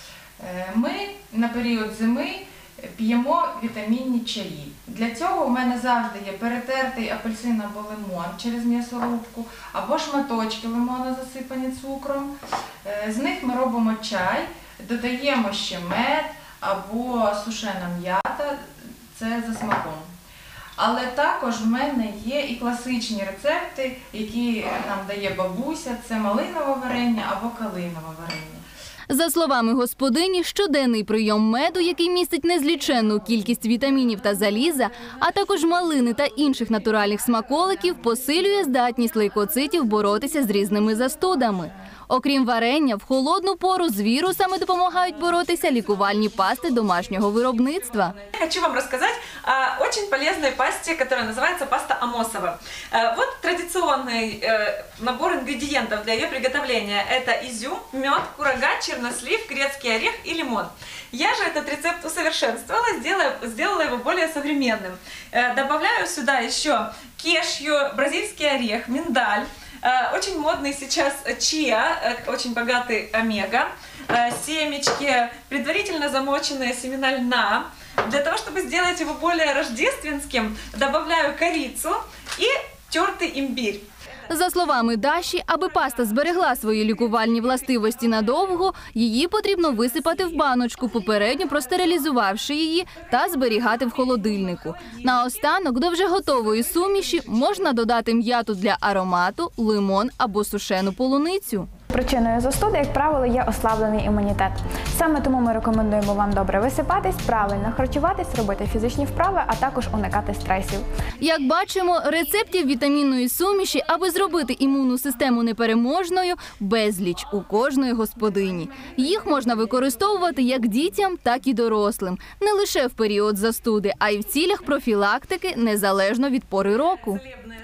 Е, Ми на період зими п'ємо вітамінні чаї. Для цього у мене завжди є перетертий апельсин або лимон через м'ясорубку, або шматочки лимона засипані цукром. Е, З них ми робимо чай, додаємо ще мед або сушена м'ята, це за смаком. Але також в мене є і класичні рецепти, які нам дає бабуся. Це малинове варення або калинове варення. За словами господині, щоденний прийом меду, який містить незліченну кількість вітамінів та заліза, а також малини та інших натуральних смаколиків, посилює здатність лейкоцитів боротися з різними застудами. Окрім варення, в холодну пору з вірусами допомагають боротися лікувальні пасти домашнього виробництва. Я хочу вам розказати дуже полезної пасті, яка називається паста Амосова. Э, От традиційний э, набор інгредієнтів для її приготовлення – це ізюм, мед, курага, чернозем, чернослив, грецкий орех и лимон. Я же этот рецепт усовершенствовала, сделала, сделала его более современным. Э, Добавляю сюда еще кешью, бразильский орех, миндаль, Э, Очень модный сейчас чиа, э, очень богатый омега, семечки, предварительно замоченные семена льна. Для того, чтобы сделать его более рождественским, добавляю корицу и тертый имбирь. За словами Даші, аби паста зберегла свої лікувальні властивості надовго, її потрібно висипати в баночку, попередньо простерилізувавши її та зберігати в холодильнику. Наостанок до вже готової суміші можна додати м'яту для аромату, лимон або сушену полуницю. Причиною застуди, як правило, є ослаблений імунітет. Саме тому ми рекомендуємо вам добре висипатись, правильно харчуватись, робити фізичні вправи, а також уникати стресів. Як бачимо, рецептів вітамінної суміші, аби зробити імунну систему непереможною, безліч у кожної господині. Їх можна використовувати як дітям, так і дорослим, не лише в період застуди, а й в цілях профілактики незалежно від пори року.